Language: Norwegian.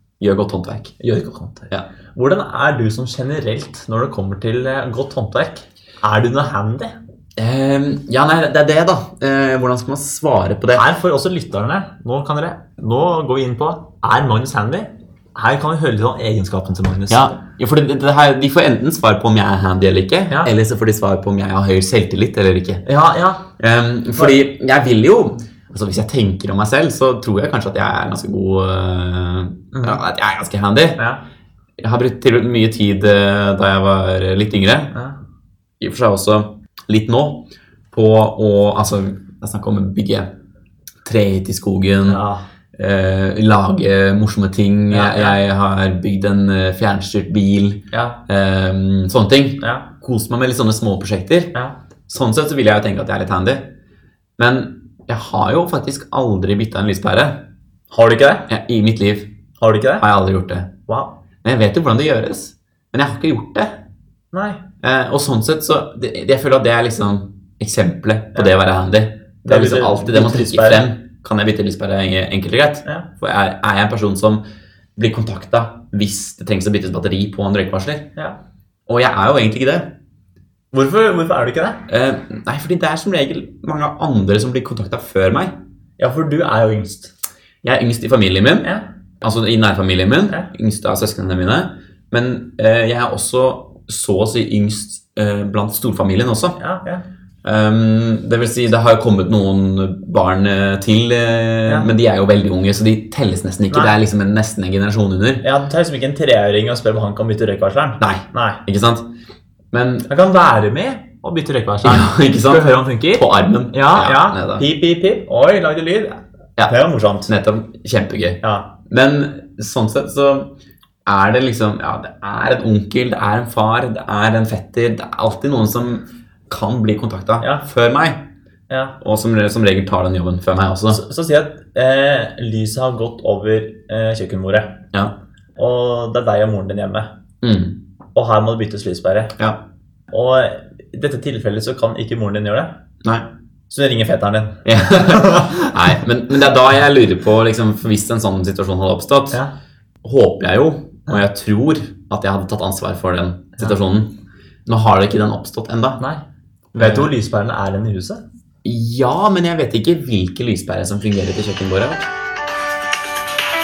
gjør godt håndverk. Gjør godt håndverk. Ja. Hvordan er du sånn generelt når det kommer til eh, godt håndverk? Er du noe handy? Ehm, ja, nei, det er det, da. Eh, hvordan skal man svare på det? Her får også lytterne Nå kan dere, nå går vi inn på Er Magnus handy? Her kan vi høre litt om egenskapen til Magnus. Ja, ja for det, det her, De får enten svar på om jeg er handy eller ikke, Ja. eller så får de svar på om jeg har høy selvtillit eller ikke. ja, ja. Ehm, fordi jeg vil jo altså Hvis jeg tenker om meg selv, så tror jeg kanskje at jeg er ganske god øh, Mhm. ja, At jeg er ganske handy. ja. Jeg har brukt til og med mye tid øh, da jeg var litt yngre, ja. i og for seg også litt nå, på å Altså, jeg snakker om å bygge trehytte i skogen. ja. eh, lage morsomme ting. Ja, ja. Jeg, jeg har bygd en eh, fjernstyrt bil. ja. eh, sånne ting. ja. Kost meg med litt sånne små prosjekter. ja. Sånn sett så vil jeg jo tenke at jeg er litt handy. Men jeg har jo faktisk aldri bytta en lyspære. Har du ikke det? Jeg, I mitt liv Har du ikke det? har jeg aldri gjort det. Wow. Men jeg vet jo hvordan det gjøres. Men jeg har ikke gjort det. Nei. Eh, og sånn sett så det, Jeg føler at det er liksom eksempelet på Ja. det å være handy. Det Da er vil liksom du alltid det man bytte trykker lyspære. frem. Kan jeg bytte lyspære en- enkelt og greit? Ja. For er, er jeg en person som blir kontakta hvis det trengs å byttes batteri på en røykvarsler? ja. Og jeg er jo egentlig ikke det. Hvorfor, hvorfor er du ikke det? Eh, nei, fordi det er som regel mange andre som blir kontakta før meg. Ja, for du er jo yngst. Jeg er yngst i familien min, Ja. altså i nærfamilien min. Ja. Yngst av søsknene mine. Men eh, jeg er også så å si yngst eh, blant storfamilien også. Ja, ja. Um, det vil si, det har jo kommet noen barn eh, til, eh, Ja. men de er jo veldig unge, så de telles nesten ikke. Nei. Det er liksom en, nesten en generasjon under. ja du tar liksom ikke en treåring og spør om han kan bytte røykvarsleren. Nei, Nei. ikke sant? Men Han kan være med og bytte røykvarsleren. ja, ikke Skal sant? vi høre om den funker? På armen. Ja, ja. nei da. Pip, pip, pip. Oi, lagde lyd. Ja. Det er jo morsomt. Nettopp. Kjempegøy. Ja. Men sånn sett så er det liksom Ja, det er en onkel, det er en far, det er en fetter. Det er alltid noen som kan bli kontakta Ja. før meg. ja. Og som, re- som regel tar den jobben før meg også. Så, så si at eh, lyset har gått over eh, kjøkkenbordet, Ja. og det er deg og moren din hjemme. Mm. Og her må det byttes lyspære. ja. Og i dette tilfellet så kan ikke moren din gjøre det. Nei. Så du ringer fetteren din. Ja. Nei, men, men det er da jeg lurer på liksom, for Hvis en sånn situasjon hadde oppstått, Ja. håper jeg jo, og jeg tror, at jeg hadde tatt ansvar for den situasjonen. Nå har det ikke den oppstått enda Nei. Vet du hvor lyspærene er inne i huset? Ja, men jeg vet ikke hvilke lyspærer som fungerer til kjøkkenbordet.